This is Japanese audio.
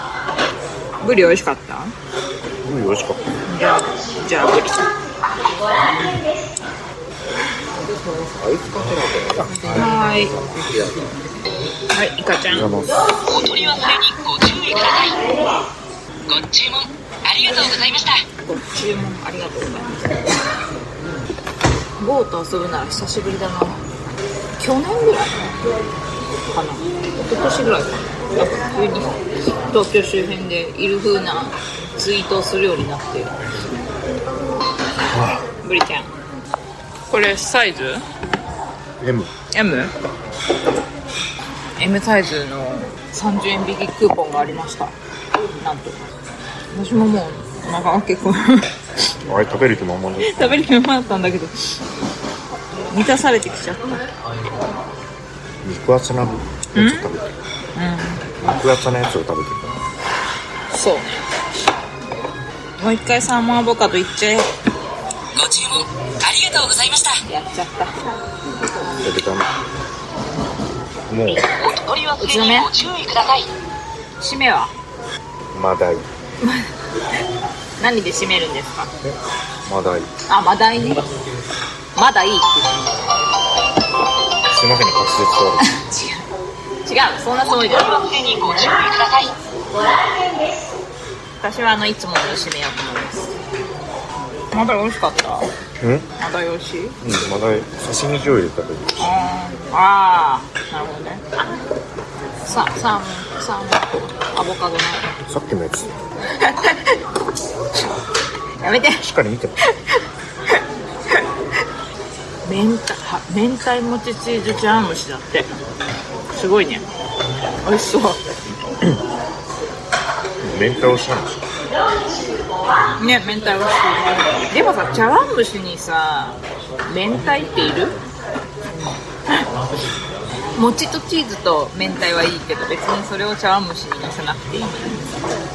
ブリ美味しかったすごい美味しかったじゃあ、じゃあブリ。はい。はい、イカちゃん。あはい。のお取り忘れにご注意くださいご注文ありがとうございましたご注文ありがとうございます。ゴーと遊ぶなら久しぶりだな。去年ぐらいかな。一昨年ぐらいかな。なんか急に東京周辺でいる風なツイートをするようになって。ブリちゃん。これサイズ M ?M?M サイズの30円引きクーポンがありました。なんと。私ももう、お腹が結構。 あれ食べる気もあんまない食べる気満々だったんだけど満たされてきちゃった肉厚なやつを食べてる肉厚なやつを食べてるそうねもう一回サーモンアボカドいっちゃえやっご注文ありがとうございましたちゃったやべたなもうお取り忘れにご注意ください締めはマダイ何で締めるんですかマダイあまだいねまだいいってすいませんね滑舌悪い言って違うそんなつもりじゃお取ないり忘れにご注意ください私はあのいつもの締めようと思いますまだ美味しかったうん、うん、まだ美味しいまだ刺身醤油で食べるあーあーなるほどねさサーモンサーモンアボカドねさっきのやつやめてしっかり見て明太は明太もちチーズ茶碗蒸しだってすごいね美味しそう明太をしたんですよね明太美味しそうでもさ茶碗蒸しにさ明太っている餅とチーズと明太はいいけど別にそれを茶碗蒸しにのせなくていいやっ